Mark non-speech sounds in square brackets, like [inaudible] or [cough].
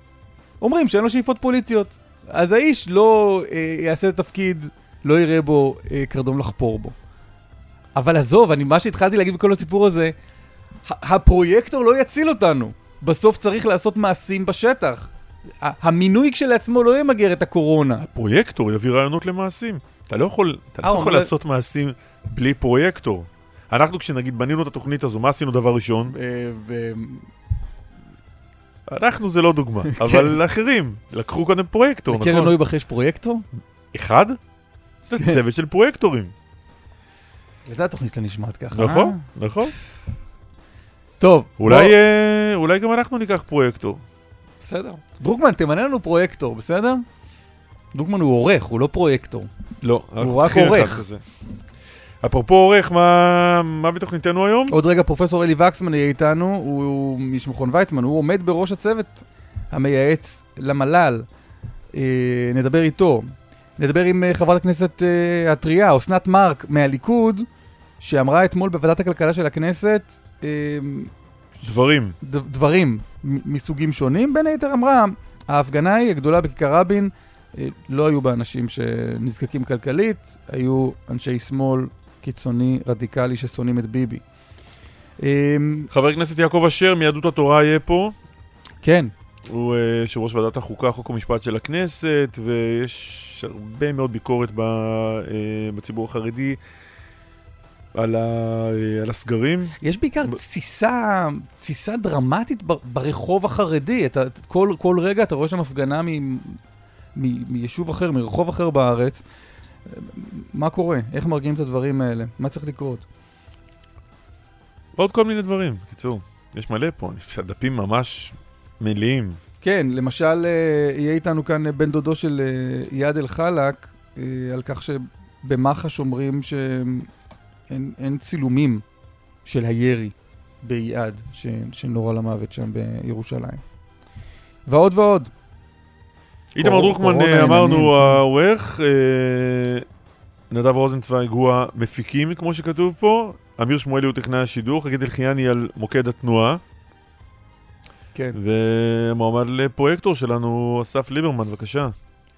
אומרים שאין לו שאיפות פוליטיות. אז האיש לא אה, יעשה את התפקיד, לא יראה בו אה, קרדום לחפור בו. אבל עזוב, אני, מה שהתחלתי להגיד בכל הסיפור הזה, הפרויקטור לא יציל אותנו. בסוף צריך לעשות מעשים בשטח. המינוי כשלעצמו לא ימגר את הקורונה. הפרויקטור יביא רעיונות למעשים. אתה לא יכול, אתה אה, לא הוא יכול לעשות מעשים בלי פרויקטור. אנחנו כשנגיד בנינו את התוכנית הזו, מה עשינו דבר ראשון? אנחנו זה לא דוגמה, [laughs] אבל אחרים לקחו קודם פרויקטור, לקרן נכון? נויבך יש פרויקטור? אחד? זה צוות של פרויקטורים. וזה התוכנית שלה נשמעת ככה. נכון, אה? נכון. טוב. אולי, אה, אולי גם אנחנו ניקח פרויקטור. בסדר. דרוקמן, תמנה לנו פרויקטור, בסדר? דרוקמן הוא עורך, הוא לא פרויקטור. לא, הוא רק עורך. אפרופו עורך, מה, מה בתוכניתנו היום? עוד רגע פרופסור אלי וקסמן יהיה איתנו, הוא, איש מכון ויצמן, הוא עומד בראש הצוות המייעץ למל"ל. אה, נדבר איתו. נדבר עם אה, חברת הכנסת אה, הטריה, אסנת מארק מהליכוד, שאמרה אתמול בוועדת הכלכלה של הכנסת אה, דברים. ד- דברים מסוגים שונים. בין היתר אמרה, ההפגנה היא הגדולה בכיכר רבין, אה, לא היו בה אנשים שנזקקים כלכלית, היו אנשי שמאל קיצוני, רדיקלי, ששונאים את ביבי. אה, חבר הכנסת יעקב אשר מיהדות התורה יהיה פה. כן, הוא אה, יושב ראש ועדת החוקה, חוק ומשפט של הכנסת, ויש הרבה מאוד ביקורת אה, בציבור החרדי על, ה, אה, על הסגרים. יש בעיקר ב- תסיסה, תסיסה דרמטית ב- ברחוב החרדי. אתה, כל, כל רגע אתה רואה שם הפגנה מ, מ, מיישוב אחר, מרחוב אחר בארץ. מה קורה? איך מרגיעים את הדברים האלה? מה צריך לקרות? ועוד כל מיני דברים. בקיצור, יש מלא פה, שהדפים ממש מלאים. כן, למשל, אה, יהיה איתנו כאן אה, בן דודו של אה, איאד אל-חלאק, על כך שבמח"ש אומרים שאין אין צילומים של הירי באיאד, שנורה למוות שם בירושלים. ועוד ועוד. איתמר דרוקמן, אה, אמרנו, עניינים. העורך, אה, נדב רוזנצוויג הוא המפיקים, כמו שכתוב פה, אמיר שמואלי הוא טכנאי השידור, חגית אלחיאני על מוקד התנועה, כן. ומועמד לפרויקטור שלנו, אסף ליברמן, בבקשה.